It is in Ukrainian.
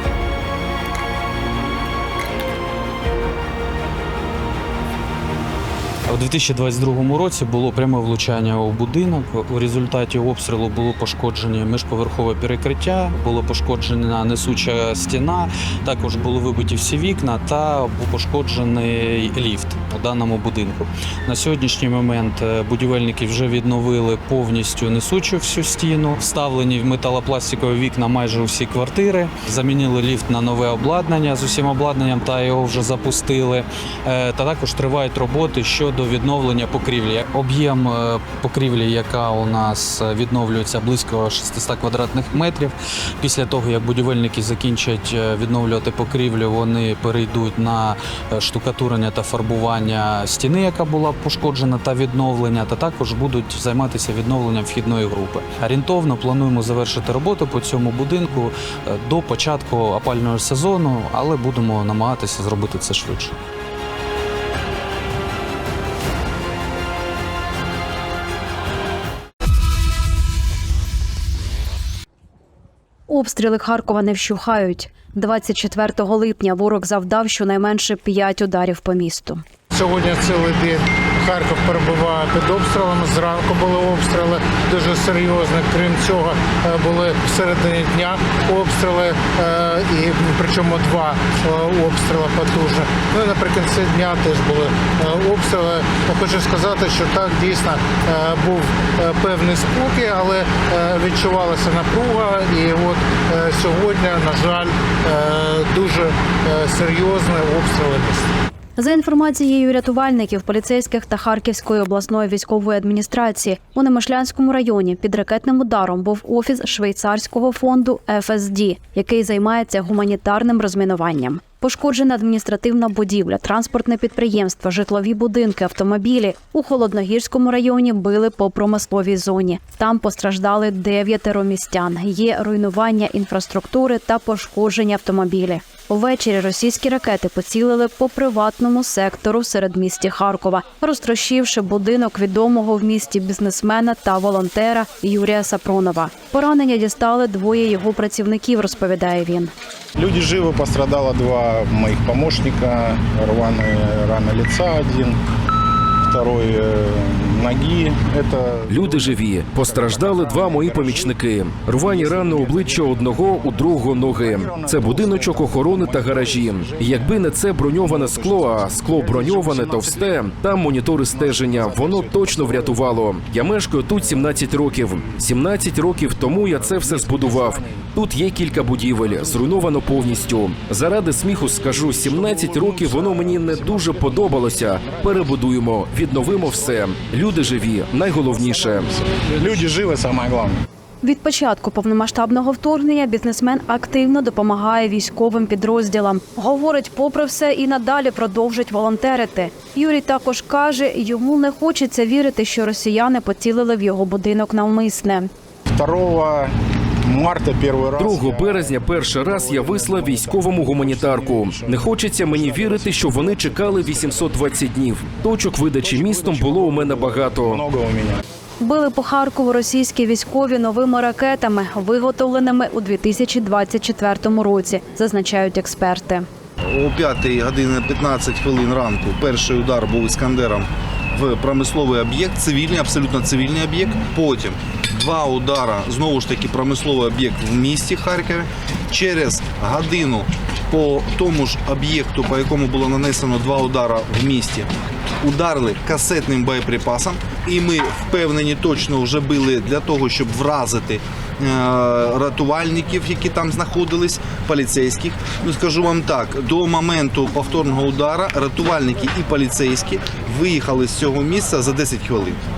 2022 році було пряме влучання у будинок. У результаті обстрілу було пошкоджені міжповерхове перекриття, було пошкоджена несуча стіна, також були вибиті всі вікна та пошкоджений ліфт даному будинку. На сьогоднішній момент е, будівельники вже відновили повністю несучу всю стіну, вставлені в металопластикові вікна майже у всі квартири. Замінили ліфт на нове обладнання з усім обладнанням та його вже запустили. Е, Та також тривають роботи щодо відновлення покрівлі. Об'єм е, покрівлі, яка у нас відновлюється близько 600 квадратних метрів. Після того, як будівельники закінчать відновлювати покрівлю, вони перейдуть на штукатурення та фарбування стіни, яка була пошкоджена, та відновлення, та також будуть займатися відновленням вхідної групи. Орієнтовно плануємо завершити роботу по цьому будинку е, до початку опального сезону, але будемо намагатися зробити це швидше. Обстріли Харкова не вщухають. 24 липня ворог завдав щонайменше 5 ударів по місту. Сьогодні цілий день Харків перебуває під обстрілами. Зранку були обстріли дуже серйозні. Крім цього, е, були в середині дня обстріли, е, і причому два е, обстріли потужні. Ну і наприкінці дня теж були обстріли. Я хочу сказати, що так дійсно був певний спокій, але відчувалася напруга. І от сьогодні, на жаль, дуже серйозні обстріли міста. За інформацією рятувальників, поліцейських та Харківської обласної військової адміністрації у Немишлянському районі під ракетним ударом був офіс швейцарського фонду ФСД, який займається гуманітарним розмінуванням. Пошкоджена адміністративна будівля, транспортне підприємство, житлові будинки, автомобілі у холодногірському районі били по промисловій зоні. Там постраждали дев'ятеро містян. Є руйнування інфраструктури та пошкоджені автомобілі. Увечері російські ракети поцілили по приватному сектору серед місті Харкова, розтрощивши будинок відомого в місті бізнесмена та волонтера Юрія Сапронова. Поранення дістали двоє його працівників, розповідає він. Люди живы, пострадало два моих помощника, рваные раны лица один, второй э, ноги. Это Люди живі. Постраждали два мої помічники. Рвані рани обличчя одного, у другого ноги. Це будиночок охорони та гаражі. Якби не це броньоване скло, а скло броньоване товсте, там монітори стеження. Воно точно врятувало. Я мешкаю тут 17 років. 17 років тому я це все збудував. Тут є кілька будівель, зруйновано повністю. Заради сміху скажу, 17 років воно мені не дуже подобалося. Перебудуємо, відновимо все. Люди живі, найголовніше. люди самое главное. Від початку повномасштабного вторгнення бізнесмен активно допомагає військовим підрозділам. Говорить, попри все, і надалі продовжить волонтерити. Юрій також каже, йому не хочеться вірити, що росіяни поцілили в його будинок навмисне. 2 марта первый раз. 2 березня перший раз я вислав військовому гуманітарку. Не хочеться мені вірити, що вони чекали 820 днів. Точок видачі містом було у мене багато. Били по Харкову російські військові новими ракетами, виготовленими у 2024 році, зазначають експерти. О 5 годині 15 хвилин ранку перший удар був іскандером в промисловий об'єкт, цивільний, абсолютно цивільний об'єкт. Потім два удара, знову ж таки, промисловий об'єкт в місті Харкові. Через годину по тому ж об'єкту, по якому було нанесено два удара в місті, ударили касетним боєприпасом. І ми впевнені точно вже били для того, щоб вразити рятувальників, які там знаходились, поліцейських. Ну скажу вам так: до моменту повторного удара рятувальники і поліцейські виїхали з цього місця за 10 хвилин.